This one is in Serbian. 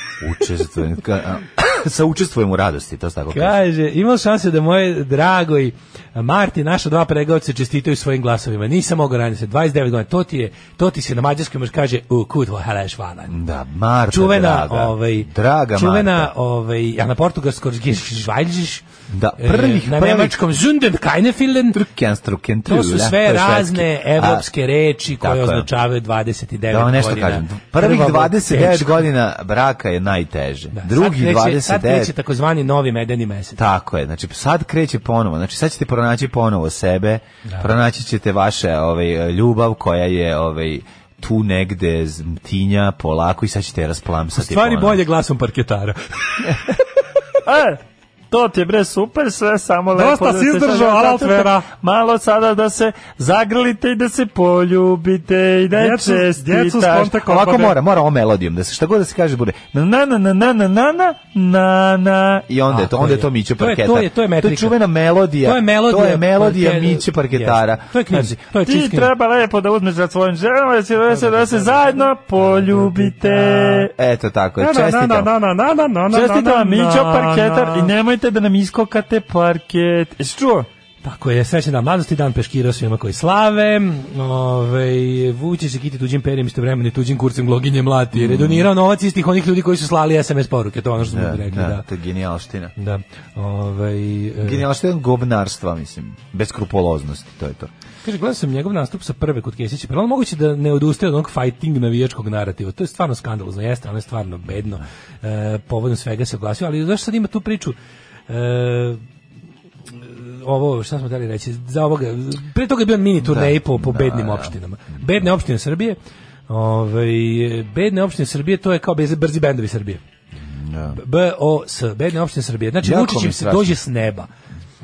Učestvujem. ka- a, Saučestvujem u radosti, to se tako kaže. Kaže, imao šanse da moje drago i Marti, naša dva pregaoce čestitaju svojim glasovima. Nisam mogao ranije se, 29 godina, to ti je, to ti se na mađarskom još kaže, u kutvo heleš vana. Da, Marta, čuvena, draga. ovaj, draga čuvena, Marta. ovaj, a na portugalskom žvajlžiš, Da, prvih, E, na prvih- nemačkom zunden keine filen, Kenstruken to su Trula, sve je švedski. razne A, evropske reči tako koje je. označavaju 29 Da godina. vam nešto kažem. Prvih Krvavog 29 tečka. godina braka je najteže. Drugi sad kreće, Sad 29 kreće takozvani novi medeni mesec. Tako je, znači sad kreće ponovo, znači sad ćete pronaći ponovo sebe, pronaći ćete vaše ovaj, ljubav koja je ovaj, tu negde z- tinja polako i sad ćete je rasplamsati. Stvari ponovo. bolje glasom parketara. E, to ti je bre super sve, samo Dosta lepo. si se izdržao, sada- al zato što- Altvera. Malo sada da se zagrlite i da se poljubite i da je Djecu- čestitaš. djecu s kontakom, Ovako babe. mora, mora o melodijom, da se šta god da se kaže bude na na na na na na na na na na i onda je to, Tako onda je je. to To Mićo je- to parketara. je- to je metrika. čuvena melodija. To je melodija To je melodija parke- Miće parketara. Jeste. Znači, To je knjizi- to je Ti čiskinja. treba lepo da uzmeš za svojim ženama i da se, da se zajedno poljubite. Eto tako je, Na, na, na, čestitam. na, na, na, na, na, na, Čestitam na, vam, Mićo na, Parketar, na. i nemojte da nam iskokate parket. Jesi čuo? Tako je, srećan dan mladosti, dan peškira svima koji slave, ove, vuče se kiti tuđim perjem istovremeno i tuđim kurcem gloginje mlati, jer je donirao novac istih onih ljudi koji su slali SMS poruke, to je ono što smo Mm. Da, rekli, da, da. to je genijalština. Da. Ovaj e, Genijalština gobnarstva, mislim, beskrupuloznosti, to je to. Kaže, gledao sam njegov nastup sa prve kod Kesića, pa je li moguće da ne odustaje od onog fighting navijačkog narativa? To je stvarno skandalozno, jeste, ono je stvarno bedno. E, povodom svega se oglasio, ali zašto sad ima tu priču? E, ovo, šta smo dali reći, za ovoga, pre toga je bio mini turnej po, po bednim opštinama. Bedne opštine Srbije, ovaj, bedne opštine Srbije, to je kao bez- brzi bendovi Srbije. BOS, bedne opštine Srbije. Znači, Jako Vučić mi im je se strašno. dođe s neba